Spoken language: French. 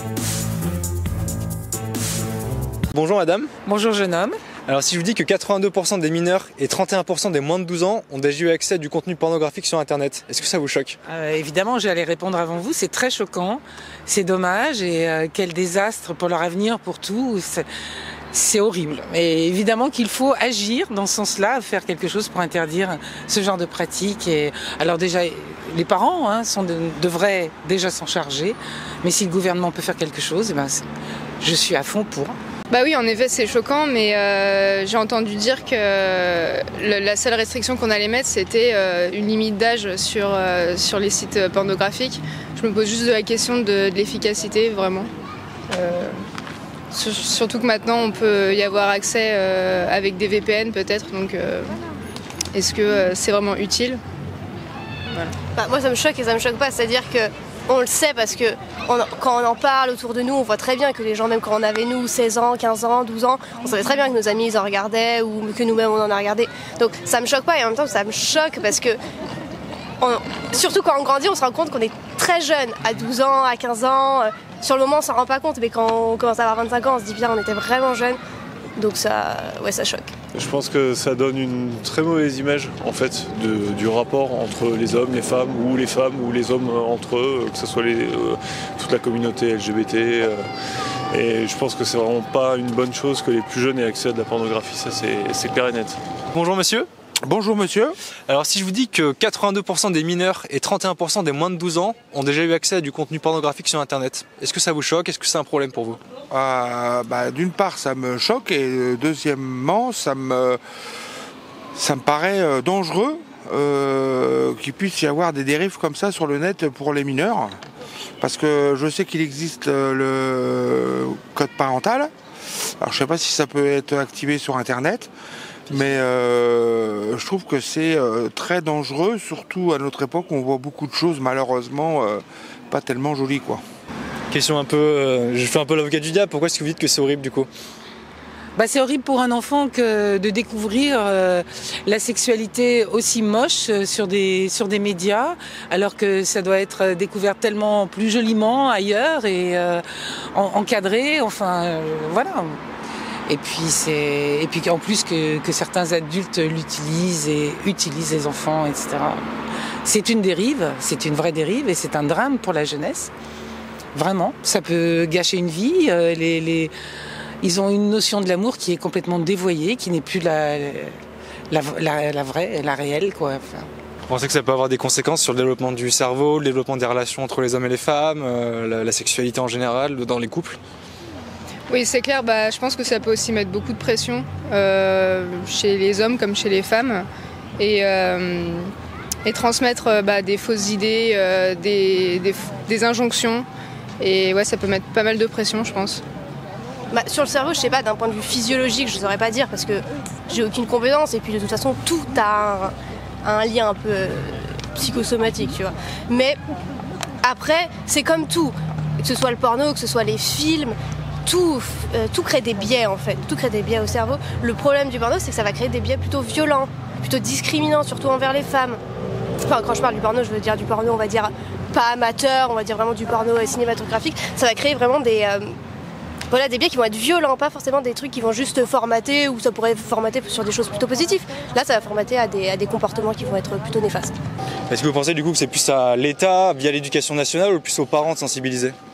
Bonjour madame. Bonjour jeune homme. Alors si je vous dis que 82% des mineurs et 31% des moins de 12 ans ont déjà eu accès à du contenu pornographique sur Internet, est-ce que ça vous choque? Euh, évidemment, j'allais répondre avant vous. C'est très choquant, c'est dommage et euh, quel désastre pour leur avenir, pour tout. C'est- horrible. Et évidemment qu'il faut agir dans ce sens-là, faire quelque chose pour interdire ce genre de pratique. Et alors déjà, les parents hein, devraient déjà s'en charger. Mais si le gouvernement peut faire quelque chose, eh ben, je suis à fond pour. Bah oui, en effet, c'est choquant, mais euh, j'ai entendu dire que le- la seule restriction qu'on allait mettre, c'était euh, une limite d'âge sur, euh, sur les sites pornographiques. Je me pose juste de la question de, l'efficacité, vraiment. Euh, sur- surtout que maintenant, on peut y avoir accès euh, avec des VPN, peut-être. Donc, euh, est-ce que euh, c'est vraiment utile? Bah, moi, ça me choque et ça me choque pas. C'est-à-dire que on le sait parce que quand on en parle autour de nous, on voit très bien que les gens, même quand on avait nous 16 ans, 15 ans, 12 ans, on savait très bien que nos amis en regardaient ou que nous-mêmes on en a regardé. Donc ça me choque pas et en même temps ça me choque parce que surtout quand on grandit, on se rend compte qu'on est très jeune, à 12 ans, à 15 ans. euh, Sur le moment, on s'en rend pas compte, mais quand on commence à avoir 25 ans, on se dit bien, on était vraiment jeune. Donc ça, ouais, ça choque. Je pense que ça donne une très mauvaise image en fait du rapport entre les hommes, les femmes ou les femmes ou les hommes euh, entre eux, que ce soit euh, toute la communauté LGBT. euh, et je pense que c'est vraiment pas une bonne chose que les plus jeunes aient accès à de la pornographie, ça c'est clair et net. Bonjour monsieur. Bonjour monsieur. Alors si je vous dis que 82% des mineurs et 31% des moins de 12 ans ont déjà eu accès à du contenu pornographique sur Internet, est-ce que ça vous choque? Est-ce que c'est un problème pour vous? Euh, bah, D'une part, ça me choque et euh, deuxièmement, ça me, ça me paraît euh, dangereux euh, qu'il puisse y avoir des dérives comme ça sur le net pour les mineurs. Parce que je sais qu'il existe le code parental. Alors je sais pas si ça peut être activé sur Internet. Mais euh, je trouve que c'est euh, très dangereux, surtout à notre époque où on voit beaucoup de choses malheureusement euh, pas tellement jolies quoi. Question un peu, euh, je fais un peu l'avocat du diable, pourquoi est-ce que vous dites que c'est horrible du coup? Bah, c'est horrible pour un enfant que de découvrir euh, la sexualité aussi moche sur des sur des médias, alors que ça doit être découvert tellement plus joliment ailleurs et euh, en- encadré. Enfin, euh, voilà. Et puis c'est et puis en plus que, certains adultes l'utilisent et utilisent les enfants, etc. C'est une dérive, c'est une vraie dérive et c'est un drame pour la jeunesse. Vraiment, ça peut gâcher une vie. euh, ils ont une notion de l'amour qui est complètement dévoyée, qui n'est plus la, la, vraie, la réelle, quoi. Enfin, Vous pensez que ça peut avoir des conséquences sur le développement du cerveau, le développement des relations entre les hommes et les femmes, euh, la sexualité en général, dans les couples? Oui, c'est clair. Bah, je pense que ça peut aussi mettre beaucoup de pression euh, chez les hommes comme chez les femmes et, euh, et transmettre euh, bah, des fausses idées, des, injonctions. Et ouais, ça peut mettre pas mal de pression, je pense. Bah, sur le cerveau, je sais pas, d'un point de vue physiologique, je saurais pas dire parce que j'ai aucune compétence et puis de toute façon, tout a un, un lien un peu psychosomatique, tu vois. Mais après, c'est comme tout, que ce soit le porno, que ce soit les films, tout, euh, tout crée des biais en fait, tout crée des biais au cerveau. Le problème du porno, c'est que ça va créer des biais plutôt violents, plutôt discriminants, surtout envers les femmes. Enfin, quand je parle du porno, je veux dire du porno, on va dire pas amateur, on va dire vraiment du porno euh, cinématographique. Ça va créer vraiment des, euh, voilà, des biais qui vont être violents, pas forcément des trucs qui vont juste formater ou ça pourrait formater sur des choses plutôt positives. Là, ça va formater à des, à des comportements qui vont être plutôt néfastes. Est-ce que vous pensez du coup que c'est plus à l'État, via l'éducation nationale, ou plus aux parents de sensibiliser?